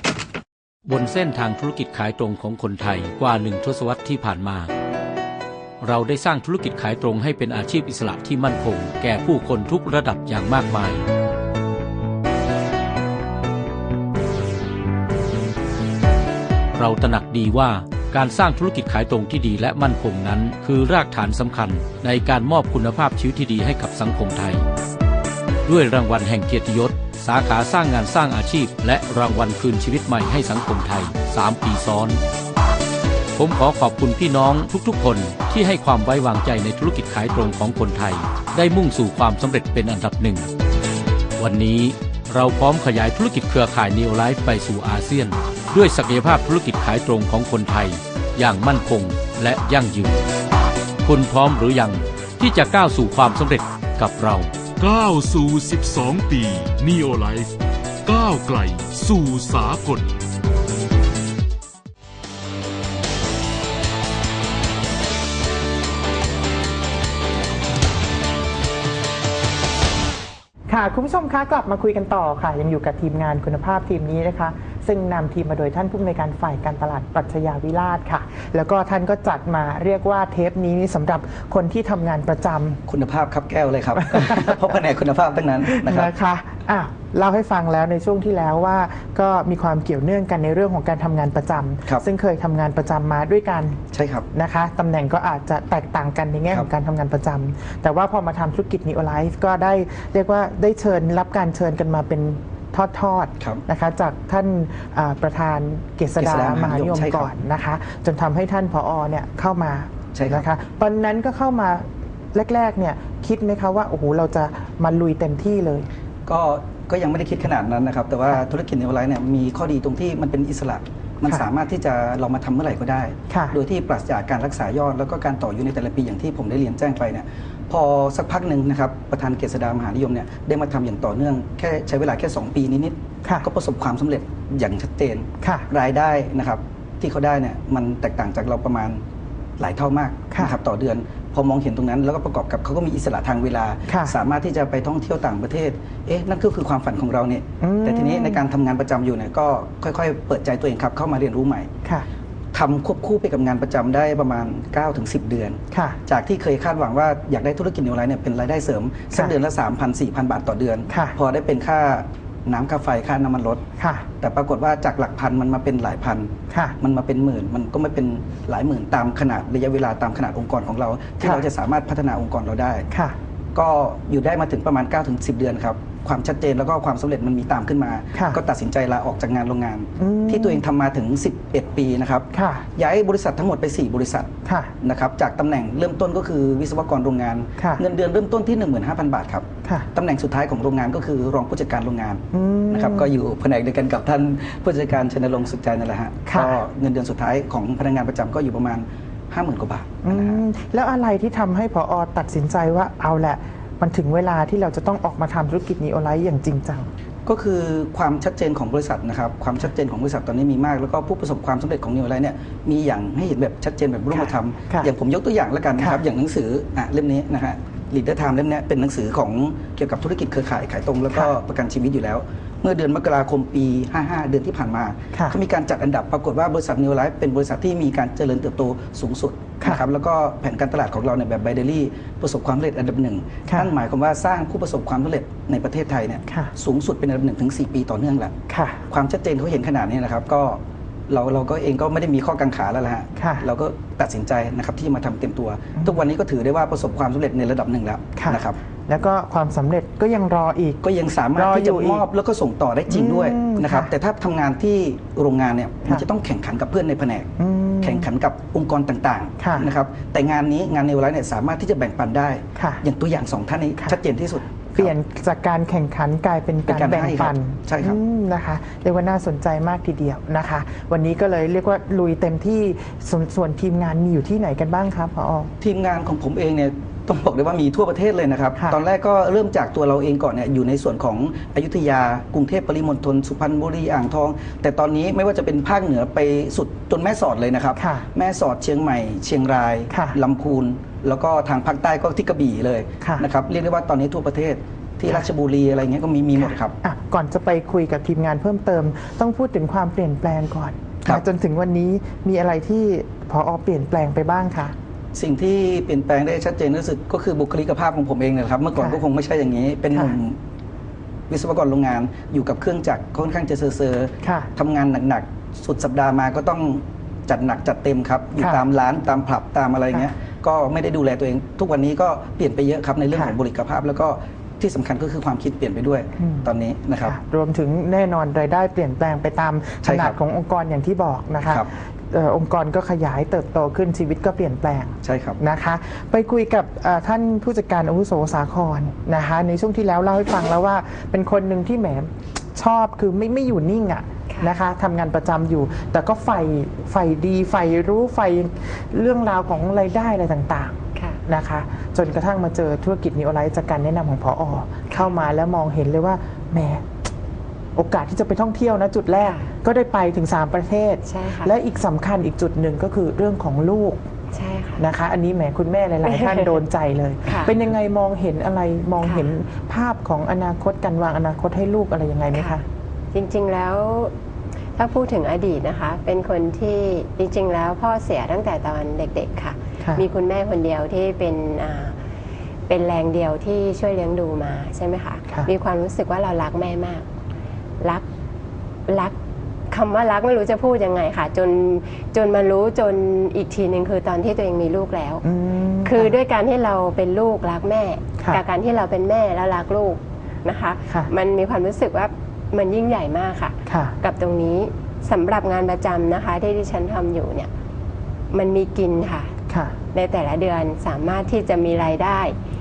บนเส้นทางธุรกิจขายตรงของคนไทยกว่าหนึ่งทศวรรษที่ผ่านมา เราได้สร้างธุรกิจขายตรงให้เป็นอาชีพอิสระที่มั่นคง แก่ผู้คนทุกระดับอย่างมากมายเราตระหนักดีว่าการสร้างธุรกิจขายตรงที่ดีและมั่นคงนั้น คือรากฐานสำคัญในการมอบคุณภาพชีวิตที่ดีให้กับสังคมไทย ด้วยรางวัลแห่งเกียรติยศ สาขาสร้างงานสร้างอาชีพ และรางวัลคืนชีวิตใหม่ให้สังคมไทย 3 ปีซ้อน ผมขอขอบคุณพี่น้องทุกๆ คนที่ให้ความไว้วางใจในธุรกิจขายตรงของคนไทย ได้มุ่งสู่ความสำเร็จเป็นอันดับหนึ่ง วันนี้เราพร้อมขยายธุรกิจเครือข่าย Neo Life ไปสู่อาเซียน ด้วยศักยภาพธุรกิจขายตรงของคนไทย อย่างมั่นคงและยั่งยืน คุณพร้อมหรือยังที่จะก้าวสู่ความสำเร็จกับเรา ก้าวสู่ 12 ปี Neo Life ก้าวไกลสู่สากลค่ะคุณผู้ชมคะกลับมาคุยกันต่อค่ะยังอยู่กับทีมงานคุณภาพทีมนี้นะคะ ซึ่งนำทีมมาโดยท่านผู้อำนวยการฝ่ายการตลาดปรัชญาวิราชค่ะ แล้วก็ท่านก็จัดมาเรียกว่าเทปนี้นี่สำหรับคนที่ทำงานประจำคุณภาพครับแก้วเลยครับ เพราะแผนกคุณภาพทั้งนั้นนะครับนะคะอะเล่าให้ฟังแล้วในช่วงที่แล้วว่าก็มีความเกี่ยวเนื่องกันในเรื่องของการทำงานประจำครับซึ่งเคยทำงานประจำมาด้วยกันใช่ครับนะคะตำแหน่งก็อาจจะแตกต่างกันในแง่ครับของการทำงานประจำแต่ว่าพอมาทำธุรกิจนิโอไลฟ์ก็ได้เรียกว่าได้เชิญรับการเชิญกันมาเป็น ทอดครับๆนะคะจากท่านอ่าประธานเกษดาเกษดามมหานิยมใช่ครับก่อนนะคะ จนทำให้ท่านผอเนี่ยเข้ามาใช่ครับนะคะตอนนั้นก็เข้ามาแรกๆเนี่ยคิดไหมคะว่าโอ้โหเราจะมาลุยเต็มที่เลย ก็ก็ยังไม่ได้คิดขนาดนั้นนะครับ แต่ว่าธุรกิจในออนไลน์เนี่ยมีข้อดีตรงที่มันเป็นอิสระ มันค่ะสามารถที่จะเรามาทำเมื่อไหร่ก็ได้ค่ะโดยที่ปราศจากการรักษายอด แล้วก็การต่ออยู่ในแต่ละปีอย่างที่ผมได้เรียนแจ้งไปเนี่ยพ อสักพักหนึ่งนะครับประธานเกษดามหานิยมเนี่ยได้มาทำอย่างต่อเนื่องแค่ใช้เวลาแค่ 2 ปีนิดค่ะๆก็ประสบความสำเร็จอย่างชัดเจนค่ะรายได้นะครับที่เขาได้เนี่ยมันแตกต่างจากเราประมาณหลายเท่ามากค่ะนะครับต่อเดือน พอมองเห็นตรงนั้น แล้วก็ประกอบกับเขาก็มีอิสระทางเวลาค่ะสามารถที่จะไปท่องเที่ยวต่างประเทศ เอ๊ะนั่นก็คือความฝันของเราเนี่ยอืมแต่ทีนี้ในการทำงานประจำอยู่เนี่ยก็ค่อย ๆ เปิดใจตัวเองครับเข้ามาเรียนรู้ใหม่ค่ะ ทำควบคู่ไปกับงานประจำได้ประมาณ 9-10 เดือนค่ะจากที่เคยคาดหวังว่าอยากได้ธุรกิจนิวไลน์เนี่ยเป็นรายได้เสริมสักค่ะเดือนละ 3,000 4,000 บาทต่อเดือนค่ะพอได้เป็นค่าน้ำค่าไฟค่าน้ำมันรถค่ะแต่ปรากฏว่าจากหลักพันมันมาเป็นหลายพันค่ะมันมาเป็นหมื่น มันก็ไม่เป็นหลายหมื่นตามขนาดระยะเวลาตามขนาดองค์กรของเรา ที่ค่ะเราจะสามารถพัฒนาองค์กรเราได้ค่ะก็อยู่ได้มาถึงประมาณ 9-10 เดือนครับ ความชัดเจนแล้วก็ความสำเร็จมันมีตามขึ้นมาค่ะก็ตัดสินใจลาออกจากงานโรงงานอืมที่ตัวเองทำมาถึง 11 ปีนะครับค่ะย้ายบริษัททั้งหมดไป 4 บริษัทค่ะนะครับจากตำแหน่งเริ่มต้นก็คือวิศวกรโรงงานค่ะเงินเดือนเริ่มต้นที่ 15,000 บาทครับค่ะตำแหน่งสุดท้ายของโรงงานก็คือรองผู้จัดการโรงงานอืมนะครับก็อยู่แผนกเดียวกันกับท่านผู้จัดการชนรงค์สุขใจนั่นแหละฮะค่ะก็เงินเดือนสุดท้ายของพนักงานประจำก็อยู่ประมาณ50,000กว่าบาทอืนะฮะมแล้วอะไรที่ทำให้พออตัดสินใจว่าเอาแหละ มันถึงเวลาที่เราจะต้องออกมาทำธุรกิจนีโอไลท์อย่างจริงจังก็คือความชัดเจนของบริษัทนะครับความชัดเจนของบริษัทตอนนี้มีมาก แล้วก็ผู้ประสบความสำเร็จของนิวไลเนี่ยมีอย่างให้เห็นแบบชัดเจนแบบรูปธรรมค่ะอย่างผมยกตัวอย่างแล้วกันนะครับค่ะอย่างหนังสืออะเล่มนี้นะฮะ Leader Time เล่มเนี้ยเป็นหนังสือของเกี่ยวกับธุรกิจเครือข่ายขายตรง แล้วก็ค่ะประกันชีวิตอยู่แล้วเมื่อเดือนมกราคมปี 55 เดือนที่ผ่านมาค่ะเขามีการจัดอันดับปรากฏว่าบริษัทนิวไลฟ์เป็นบริษัทที่มีการเจริญเติบโตสูงสุดค่ะนะครับแล้วก็แผนการตลาดของเราเนี่ยแบบไบเดอรี่ประสบความสำเร็จอันดับหนึ่งค่ะนั่นหมายความว่าสร้างผู้ประสบความสำเร็จในประเทศไทยเนี่ยค่ะสูงสุดเป็นอันดับหนึ่งถึงสี่ปีต่อเนื่องแหละค่ะความชัดเจนเขาเห็นขนาดนี้นะครับก็ เราเราก็เองก็ไม่ได้มีข้อกังขาแล้วละฮะค่ะเราก็ตัดสินใจนะครับที่จะมาทำเต็มตัวทุกวันนี้ก็ถือได้ว่าประสบความสำเร็จในระดับหนึ่งแล้วค่ะนะครับแล้วก็ความสำเร็จก็ยังรออีก ก็ยังสามารถรอที่อยู่จะอีกมอบแล้วก็ส่งต่อได้จริงด้วยอืมนะครับค่ะแต่ถ้าทำงานที่โรงงานเนี่ยมันค่ะ จะต้องแข่งขันกับเพื่อนในแผนก อืม แข่งขันกับองค์กรต่างค่ะ ๆนะครับแต่งานนี้งานในเวลาเนี่ยสามารถที่จะแบ่งปันได้ ค่ะ อย่างตัวอย่างสองท่านนี้ค่ะ ชัดเจนที่สุด เปลี่ยนจากการแข่งขันกลายเป็นเป็นการการแบ่งให้ครับปันใช่ครับอืมนะคะเรียกว่าน่าสนใจมากทีเดียวนะคะ วันนี้ก็เลยเรียกว่าลุยเต็มที่ส่วนส่วนทีมงานมีอยู่ที่ไหนกันบ้างครับพอทีมงานของผมเองเนี่ย ต้องบอกเลยว่ามีทั่วประเทศเลยนะครับค่ะตอนแรกก็เริ่มจากตัวเราเองก่อนเนี่ยอยู่ในส่วนของอยุธยากรุงเทพปริมณฑลสุพรรณบุรีอ่างทอง แต่ตอนนี้ไม่ว่าจะเป็นภาคเหนือไปสุดจนแม่สอดเลยนะครับค่ะแม่สอดเชียงใหม่ เชียงรายค่ะลำพูน แล้วก็ทางภาคใต้ก็ที่กระบี่เลยค่ะนะครับเรียกได้ว่าตอนนี้ทั่วประเทศที่ราชบุรีอะไรเงี้ยก็มีมีหมดครับอะก่อนจะไปคุยกับทีมงานเพิ่มเติม ต้องพูดถึงความเปลี่ยนแปลงก่อนครับนะจนถึงวันนี้มีอะไรที่พอเปลี่ยนแปลงไปบ้างคะ สิ่งที่เปลี่ยนแปลงได้ชัดเจนที่สุดก็คือบุคลิกภาพของผมเองเนยนะครับ เมื่อก่อนค่ะก็คงไม่ใช่อย่างนี้ เป็นหนุ่มค่ะวิศวกรโรงงานอยู่กับเครื่องจักรค่อนข้างจะเซอร์ค่ะๆทำงานหนักๆ สุดสัปดาห์มาก็ต้องจัดหนักจัดเต็มครับ อยู่ค่ะตามร้านตามผับตามอะไรเงี้ย ก็ไม่ได้ดูแลตัวเอง ทุกวันนี้ก็เปลี่ยนไปเยอะครับในเรื่องค่ะของบุคลิกภาพ แล้วก็ที่สำคัญก็คือความคิดเปลี่ยนไปด้วยอืมตอนนี้นะครับค่ะรวมถึงแน่นอนรายได้เปลี่ยนแปลงไปตามใช่ขครับนาดขององค์กรอย่างที่บอกนะคะครับเอ่อองค์กรก็ขยายเติบโตขึ้นชีวิตก็เปลี่ยนแปลงใช่ครับนะคะ ไปคุยกับเอ่อท่านผู้จัดการอาวุโสสาครนะคะ ในช่วงที่แล้วเล่าให้ฟังแล้วว่าเป็นคนหนึ่งที่แหมชอบคือไม่ไม่อยู่นิ่งอะค่ะนะคะทำงานประจำอยู่ แต่ก็ใฝ่ใฝ่ดีใฝ่รู้ใฝ่เรื่องราวของรายได้อะไรต่างๆค่ะนะคะ จนกระทั่งมาเจอธุรกิจนิโอไลท์จากการแนะนำของพออเข้ามาแล้วมองเห็นเลยว่าแหม โอกาสที่จะไปท่องเที่ยวนะจุดแรกค่ะก็ได้ไปถึง 3 ประเทศ ใช่ค่ะ และอีกสำคัญอีกจุดหนึ่งก็คือเรื่องของลูกใช่ค่ะ นะคะ อันนี้แหมคุณแม่หลายๆท่านโดนใจเลย ค่ะเป็นยังไงมองเห็นอะไรมองค่ะ เห็นภาพของอนาคตการวางอนาคตให้ลูกอะไรยังไงไหมคะ จริงๆแล้วถ้าพูดถึงอดีตนะคะ เป็นคนที่จริงๆ แล้วพ่อเสียตั้งแต่ตอนเด็กๆค่ะ ค่ะมีคุณแม่คนเดียวที่เป็นอ่าเป็นแรงเดียวที่ช่วยเลี้ยงดูมาใช่ไหมคะ ค่ะ มีความรู้สึกว่าเรารักแม่มาก รักรักคำว่ารักไม่รู้จะพูดยังไงค่ะ จนจนมารู้จนอีกทีหนึ่งคือตอนที่ตัวเองมีลูกแล้ว อืมคือะด้วยการที่เราเป็นลูกรักแม่ค่ะกับการที่เราเป็นแม่แล้วรักลูกนะคะ ค่ะ มันมีความรู้สึกว่ามันยิ่งใหญ่มากค่ะ ค่ะ กับตรงนี้สำหรับงานประจำนะคะ ที่ดิฉันทำอยู่เนี่ยมันมีกินค่ะ ค่ะ ในแต่ละเดือนสามารถที่จะมีรายได้